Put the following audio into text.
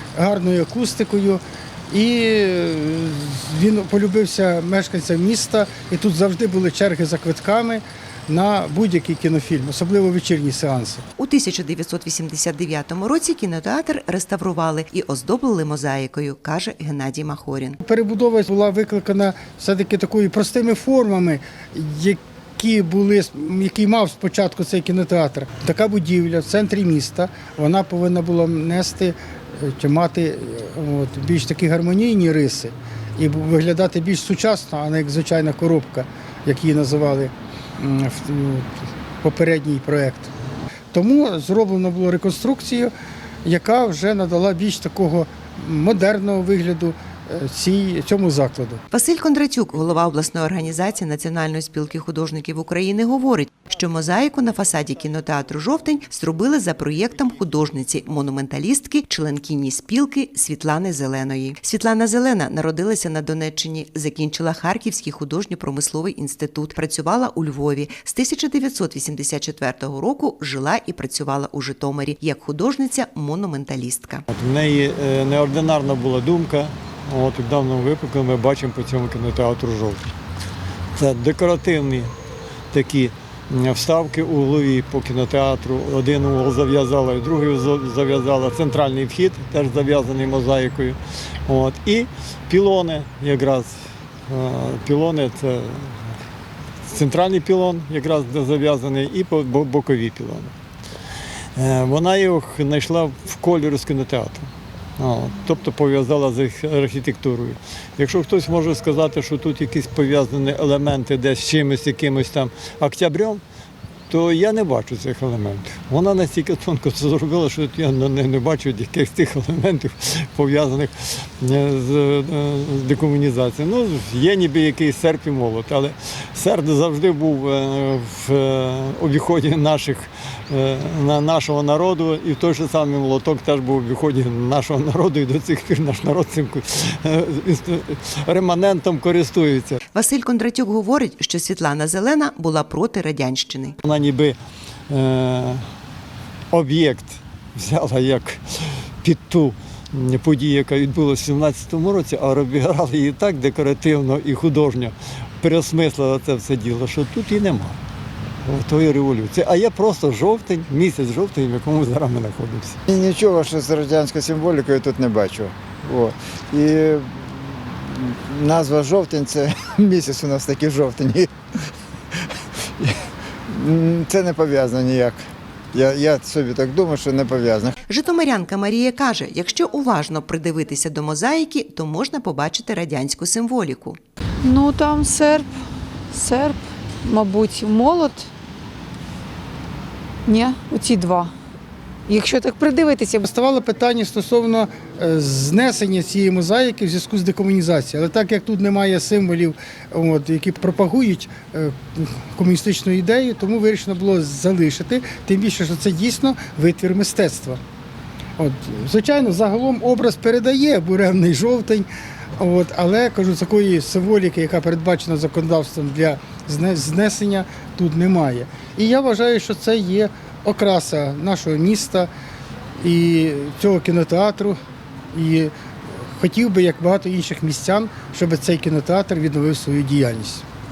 гарною акустикою. І е, він полюбився мешканцям міста, і тут завжди були черги за квитками на будь-який кінофільм, особливо вечірні сеанси. У 1989 році кінотеатр реставрували і оздобили мозаїкою, каже Геннадій Махорін. Перебудова була викликана все-таки такою простими формами, які були які мав спочатку цей кінотеатр. Така будівля в центрі міста. Вона повинна була нести е, чи мати е, от, більш такі гармонійні риси і виглядати більш сучасно, а не як звичайна коробка, як її називали попередній проєкт. Тому зроблено було реконструкцію, яка вже надала більш такого модерного вигляду цій, цьому закладу. Василь Кондратюк, голова обласної організації Національної спілки художників України, говорить, що мозаїку на фасаді кінотеатру Жовтень зробили за проєктом художниці монументалістки, членкині спілки Світлани Зеленої. Світлана Зелена народилася на Донеччині, закінчила Харківський художньо-промисловий інститут, працювала у Львові. З 1984 року жила і працювала у Житомирі як художниця-монументалістка. В неї е, неординарна була думка. От в даному випадку ми бачимо по цьому кінотеатру жовтий. Це декоративні такі вставки углові по кінотеатру. Один угол зав'язала, і другий зав'язала. Центральний вхід теж зав'язаний мозаїкою. От. І пілони якраз. Е, Пілони це центральний пілон, якраз де зав'язаний, і бокові пілони. Е, Вона його знайшла в кольорі з кінотеатру. Тобто пов'язала з архітектурою. Якщо хтось може сказати, що тут якісь пов'язані елементи десь чимось, якимось там октябрем, то я не бачу цих елементів. Вона настільки тонко це зробила, що я не, не- бачу якихось тих елементів пов'язаних е, з, е, з декомунізацією. Ну, є ніби якийсь серп і молот, але серп завжди був е, в обіході наших, нашого народу, і в той же самий молоток теж був в обіході нашого народу, і до цих пір наш народ цим реманентом користується. Василь Кондратюк говорить, що Світлана Зелена була проти радянщини. Вона ніби е, об'єкт взяла як під ту подію, яка відбулася в 17-му році, а розбіграла її так декоративно і художньо, переосмислила це все діло, що тут і нема тої революції. А є просто жовтень, місяць жовтень, в якому зараз ми знаходимося. І нічого, що з радянською символікою тут не бачу. О. І назва жовтень це місяць у нас такий жовтень. Це не пов'язано ніяк. Я, я собі так думаю, що не пов'язано. Житомирянка Марія каже, якщо уважно придивитися до мозаїки, то можна побачити радянську символіку. Ну там серп, серп, мабуть, молот. Ні, оці два. Якщо так придивитися, Ставало питання стосовно е, знесення цієї мозаїки в зв'язку з декомунізацією. Але так як тут немає символів, от, які пропагують е, комуністичну ідею, тому вирішено було залишити. Тим більше, що це дійсно витвір мистецтва. От, звичайно, загалом образ передає буремний жовтень, от, але кажу, такої символіки, яка передбачена законодавством для знесення, тут немає. І я вважаю, що це є окраса нашого міста і цього кінотеатру. І хотів би, як багато інших містян, щоб цей кінотеатр відновив свою діяльність.